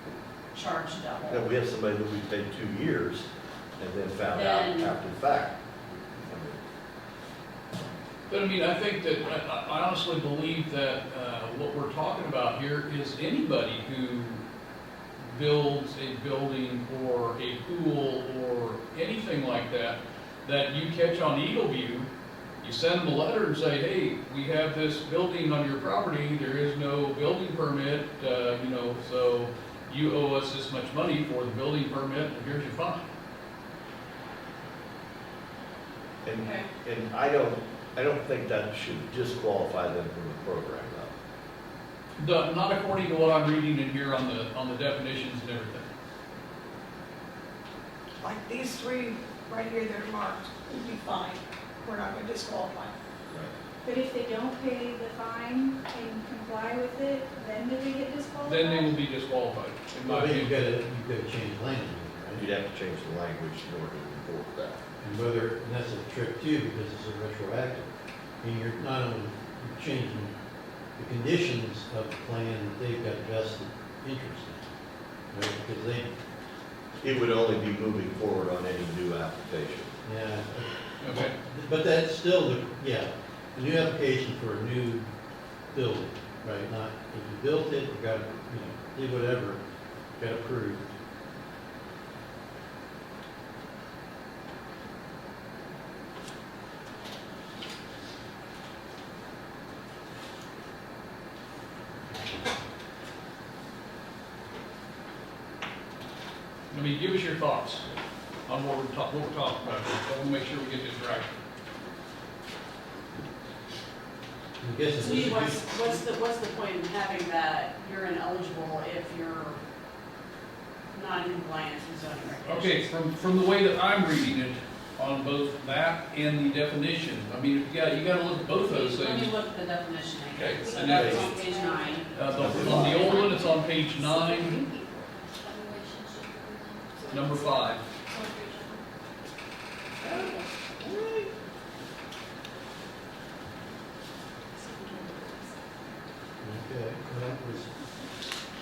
charged Now, double, we have somebody that we paid two years and then found out Then- after the fact. But I mean, I think that, I, I- I honestly believe that, uh, what we're talking about here is anybody who builds a building or a pool or anything like that, that you catch on Eagle View, you send them a letter and say, hey, we have this building on your property, there is no building permit, uh, you know, so you owe us this much money for the building permit, and here's your fine. And, Okay. and I don't, I don't think that should disqualify them from the program, though. The- Not according to what I'm reading in here on the, on the definitions and everything. like these three right here that are marked, would be fine. We're not gonna disqualify. But if they don't pay the fine and comply with it, then do they get disqualified? then they will be disqualified, in my Well, then you've opinion. got to, you've got to change language, right? You'd have to change the language in order to report that. And whether, and that's a trick too, because it's a retroactive. And you're not only you're changing the conditions of the plan that they've got vested interest in, right? Because they, It would only be moving forward on any new application. yeah, Okay, but that's still, the yeah, a new application for a new building, right? Not, if you built it, you got, you know, did whatever, got approved. I mean, give us your thoughts on what we're talking, what we're talking about, I want to make sure we get this right. I guess it's. so you- what's, what's the, what's the point in having that you're ineligible if you're not in compliance with zoning regulations? Okay, from, from the way that I'm reading it, on both that and the definition, I mean, you gotta, you gotta look at both those Let me things. look at the definition Okay, again. So and that's that's- on page nine. Uh, the, on the old one, it's on page nine, number five. Okay, well, that was